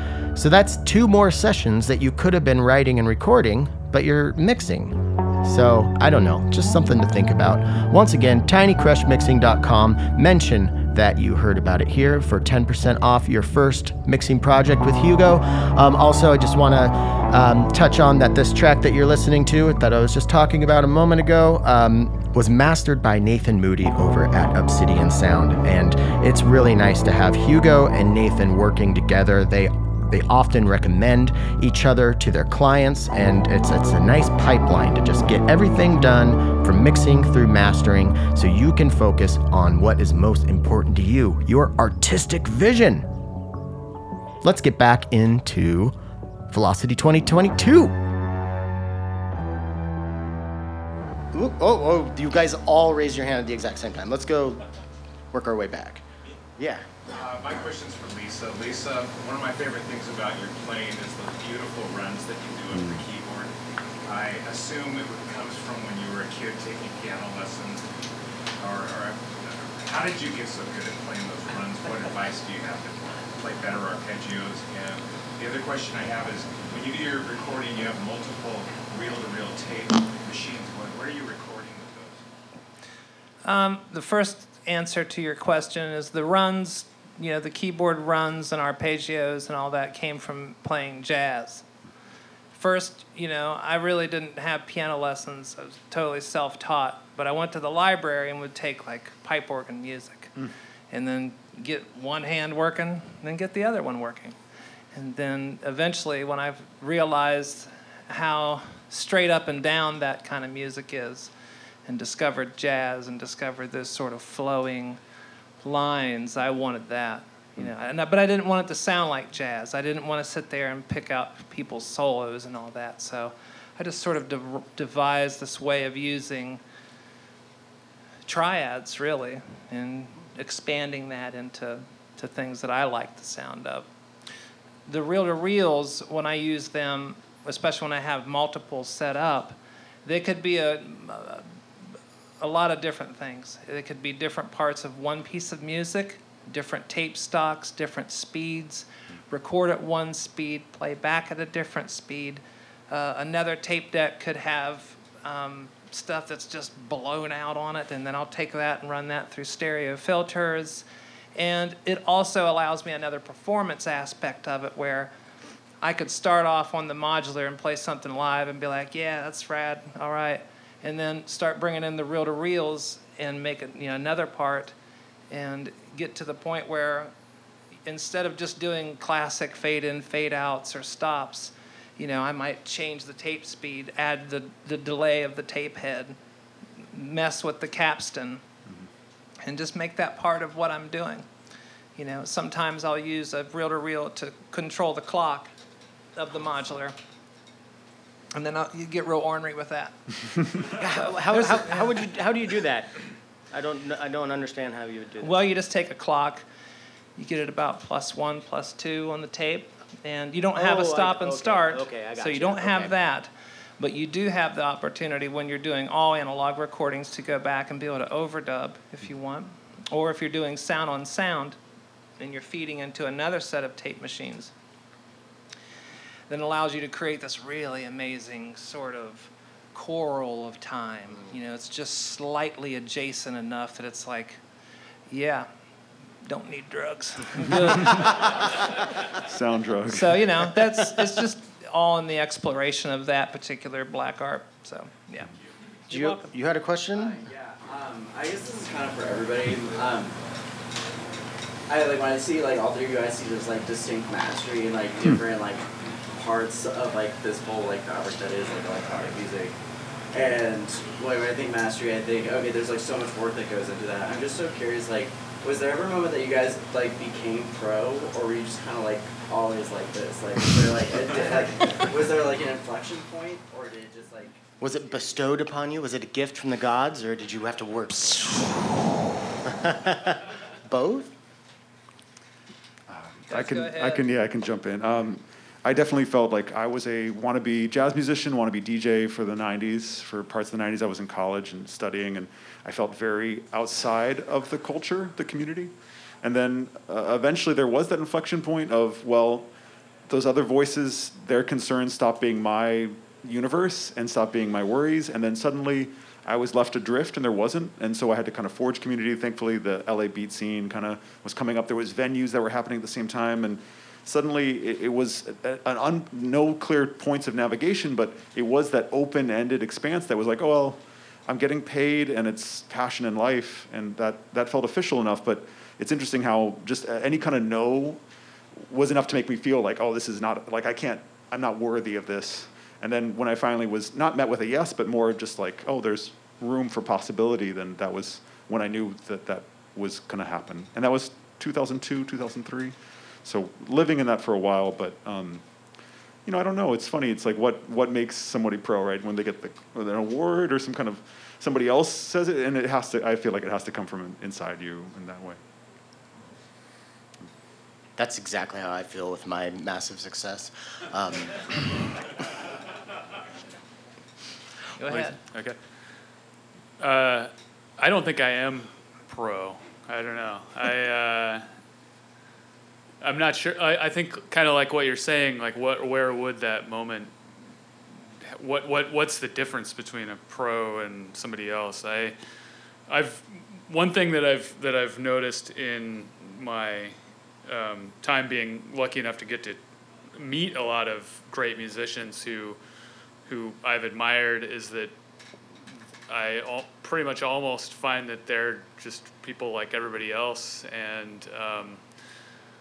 So that's two more sessions that you could have been writing and recording, but you're mixing. So, I don't know, just something to think about. Once again, tinycrushmixing.com. Mention that you heard about it here for 10% off your first mixing project with Hugo. Um, also, I just want to um, touch on that this track that you're listening to, that I was just talking about a moment ago, um, was mastered by Nathan Moody over at Obsidian Sound. And it's really nice to have Hugo and Nathan working together. They they often recommend each other to their clients, and it's, it's a nice pipeline to just get everything done from mixing through mastering so you can focus on what is most important to you your artistic vision. Let's get back into Velocity 2022. Ooh, oh, oh, you guys all raised your hand at the exact same time. Let's go work our way back. Yeah. Uh, my question's for Lisa. Lisa, one of my favorite things about your playing is the beautiful runs that you do over the keyboard. I assume it comes from when you were a kid taking piano lessons, or, or how did you get so good at playing those runs? What advice do you have to play better arpeggios? And the other question I have is, when you do your recording, you have multiple reel-to-reel tape machines. What, where are you recording with those? Um, the first answer to your question is the runs, you know, the keyboard runs and arpeggios and all that came from playing jazz. First, you know, I really didn't have piano lessons. I was totally self taught, but I went to the library and would take like pipe organ music mm. and then get one hand working, then get the other one working. And then eventually, when I've realized how straight up and down that kind of music is, and discovered jazz and discovered this sort of flowing lines. I wanted that, you know. And, but I didn't want it to sound like jazz. I didn't want to sit there and pick out people's solos and all that. So I just sort of de- devised this way of using triads, really, and expanding that into to things that I like the sound of. The reel to reels, when I use them, especially when I have multiples set up, they could be a, a a lot of different things. It could be different parts of one piece of music, different tape stocks, different speeds, record at one speed, play back at a different speed. Uh, another tape deck could have um, stuff that's just blown out on it, and then I'll take that and run that through stereo filters. And it also allows me another performance aspect of it where I could start off on the modular and play something live and be like, yeah, that's rad, all right and then start bringing in the reel to reels and make it, you know, another part and get to the point where instead of just doing classic fade in, fade outs or stops, you know, I might change the tape speed, add the, the delay of the tape head, mess with the capstan, mm-hmm. and just make that part of what I'm doing. You know, sometimes I'll use a reel to reel to control the clock of the modular and then I'll, you get real ornery with that. How, how, how, how would you how do you do that? I don't I don't understand how you would do that. Well, you just take a clock, you get it about plus one, plus two on the tape, and you don't have Oh, a I- stop and okay, start. okay, I got so you you, don't have that, but you do have the opportunity when you're doing all analog recordings to go back and be able to overdub if you want, or if you're doing sound on sound, and you're feeding into another set of tape machines. Then allows you to create this really amazing sort of choral of time. You know, it's just slightly adjacent enough that it's like, yeah, don't need drugs. Sound drug. so you know, that's it's just all in the exploration of that particular black art. So yeah. Do You're you, welcome. you had a question? Yeah, um, I guess this is kind of for everybody. Um, I like when I see like all three of you, I see this like distinct mastery and like different like parts of like this whole like fabric that is like electronic music. And like, when I think mastery, I think okay, there's like so much work that goes into that. I'm just so curious, like, was there ever a moment that you guys like became pro, or were you just kind of like always like this? Like, was there like, a, like was there like an inflection point, or did it just like Was it bestowed upon you? Was it a gift from the gods, or did you have to work? Both. I can, I can, yeah, I can jump in. Um, I definitely felt like I was a wannabe jazz musician, wannabe DJ for the '90s. For parts of the '90s, I was in college and studying, and I felt very outside of the culture, the community. And then uh, eventually, there was that inflection point of well, those other voices, their concerns stopped being my universe and stopped being my worries. And then suddenly I was left adrift and there wasn't. And so I had to kind of forge community. Thankfully, the LA beat scene kind of was coming up. There was venues that were happening at the same time. And suddenly it, it was an un, no clear points of navigation, but it was that open-ended expanse that was like, oh, well, I'm getting paid and it's passion in life. And that, that felt official enough. But it's interesting how just any kind of no was enough to make me feel like, oh, this is not like I can't, I'm not worthy of this. And then when I finally was not met with a yes, but more just like, oh, there's room for possibility, then that was when I knew that that was going to happen. And that was 2002, 2003. So living in that for a while, but um, you know, I don't know. It's funny. It's like what what makes somebody pro, right? When they get the an award or some kind of somebody else says it, and it has to. I feel like it has to come from inside you in that way. That's exactly how I feel with my massive success. Um, Go ahead. Okay. Uh, I don't think I am pro. I don't know. I uh, I'm not sure. I, I think kind of like what you're saying. Like what where would that moment? What what what's the difference between a pro and somebody else? I I've one thing that I've that I've noticed in my um, time being lucky enough to get to meet a lot of great musicians who who I've admired is that I all, pretty much almost find that they're just people like everybody else, and um,